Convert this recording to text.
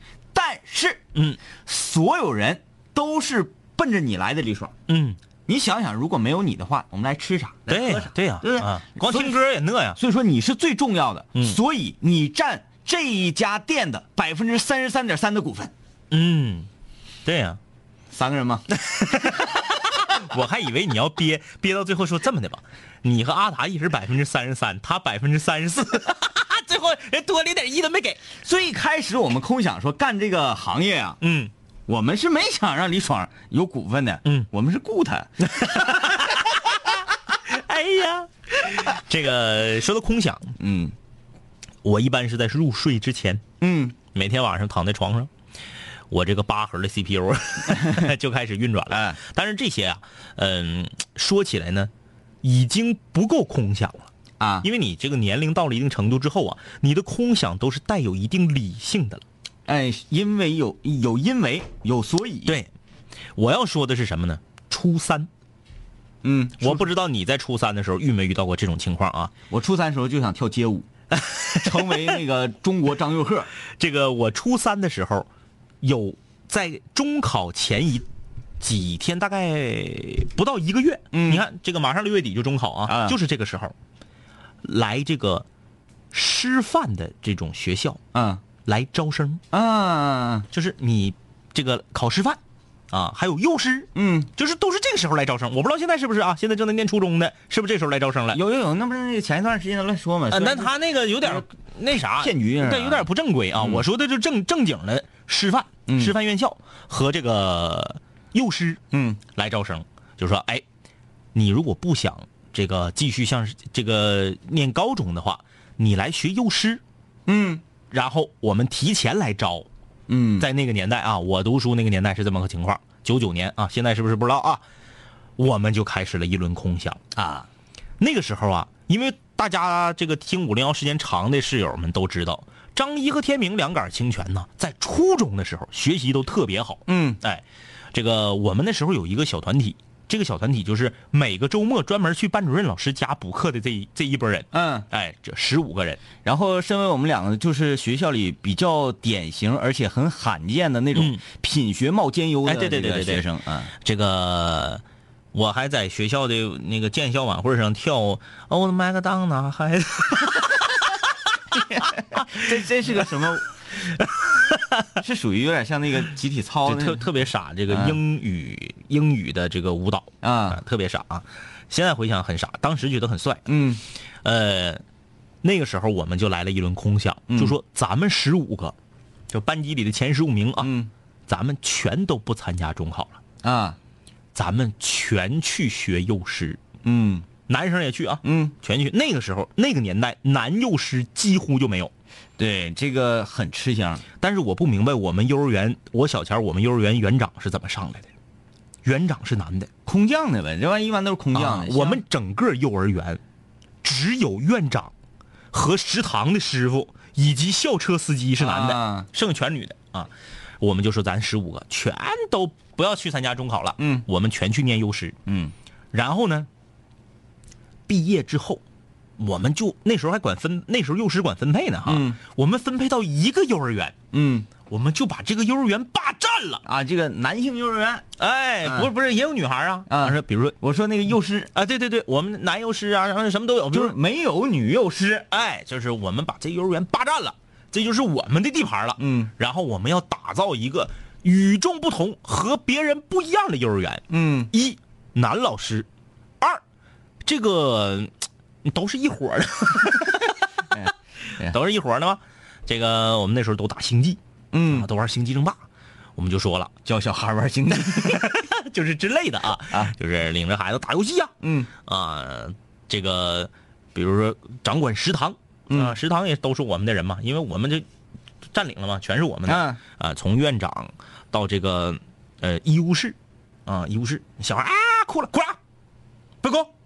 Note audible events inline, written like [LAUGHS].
但是嗯所有人都是奔着你来的，李爽。嗯，你想想，如果没有你的话，我们来吃啥？来对喝呀啥对呀，对不对啊，光所以听歌也饿呀。所以说你是最重要的，嗯所以你占这一家店的百分之三十三点三的股份，嗯，对呀，三个人 [LAUGHS] 吗？我还以为你要憋憋到最后说这么的吧，你和阿达一人百分之三十三，他百分之三十四， [LAUGHS] 最后人多零点一都没给。最开始我们空想说干这个行业啊，嗯，我们是没想让李爽有股份的，嗯我们是雇他，哎呀，这个说到空想，嗯我一般是在入睡之前，嗯，每天晚上躺在床上，我这个八核 [LAUGHS] 的 CPU 就开始运转了哎。但是这些啊，嗯，说起来呢，已经不够空想了。啊，因为你这个年龄到了一定程度之后啊，你的空想都是带有一定理性的了。哎，因为有有因为有所以，，对，我要说的是什么呢？初三，嗯，我不知道你在初三的时候遇没遇到过这种情况啊？我初三时候就想跳街 [LAUGHS] 舞，成为那个中国张佑赫，这个我初三的时候，有在中考前一几天，大概不到一个月，嗯你看这个马上六月底就中考啊，啊就是这个时候，来这个师范的这种学校嗯来招生，啊，就是你这个考师范啊，还有幼师，嗯，就是都是这个时候来招生。我不知道现在是不是啊？现在正在念初中的，是不是这时候来招生了？有有有，那不是前一段时间乱说嘛，啊，虽那然他那个有点儿呃那啥骗局是吧对，有点儿不正规啊。我说的就正正经的师范、师范院校和这个幼师，嗯，来招生，就说哎，你如果不想这个继续像是这个念高中的话，你来学幼师，嗯然后我们提前来招。嗯在那个年代啊，我读书那个年代是这么个情况，九九年啊，现在是不是不知道啊？我们就开始了一轮空想。啊，那个时候啊，因为大家这个听五零幺时间长的室友们都知道，张一和天明两杆儿清泉呢，在初中的时候学习都特别好。嗯哎，这个我们那时候有一个小团体，这个小团体就是每个周末专门去班主任老师家补课的这一这一拨人。嗯，哎，这十五个人，然后，身为我们两个就是学校里比较典型而且很罕见的那种嗯品学貌兼优的哎对对对这个对对学生 [LAUGHS] 啊，这个我还在学校的那个建校晚会上跳欧的麦克当拿还这这是个什么？ [LAUGHS] 是属于有点像那个集体操就那特种特别傻，这个嗯英语、英语的这个舞蹈啊，特别傻啊。现在回想很傻，当时觉得很帅。嗯呃，那个时候我们就来了一轮空想，就说咱们十五个，就班级里的前十五名啊，嗯咱们全都不参加中考了，啊咱们全去学幼师，嗯男生也去啊，嗯，全去。那个时候那个年代，男幼师几乎就没有。对，这个很吃香。但是我不明白，我们幼儿园，我小前儿我们幼儿园园长是怎么上来的？园长是男的，空降的呗，这玩意一般都是空降啊的。，我们整个幼儿园只有院长和食堂的师傅以及校车司机是男的，啊剩全女的啊。我们就说咱十五个全都不要去参加中考了，嗯，我们全去念幼师，嗯然后呢，毕业之后，我们就那时候还管分，那时候幼师管分配呢哈，嗯我们分配到一个幼儿园，嗯我们就把这个幼儿园霸占了。啊，这个男性幼儿园，哎，嗯不是不是，也有女孩啊，嗯是比如说我说那个幼师啊，对对对，我们男幼师啊，然后什么都有，比如就说是没有女幼师，哎，就是我们把这幼儿园霸占了，这就是我们的地盘了。嗯，然后我们要打造一个与众不同、和别人不一样的幼儿园。嗯一男老师，二这个嗯都是一伙儿 [LAUGHS] 哎的， [LAUGHS] 都是一伙儿的吗？这个我们那时候都打星际，啊，嗯，都玩星际争霸，我们就说了，教小孩玩星际， [LAUGHS] 就是之类的啊，啊就是领着孩子打游戏呀、嗯啊，这个比如说掌管食堂，嗯啊，食堂也都是我们的人嘛，因为我们这占领了嘛，全是我们的啊啊，从院长到这个呃医务室啊，医务室小孩啊哭了哭了，别哭，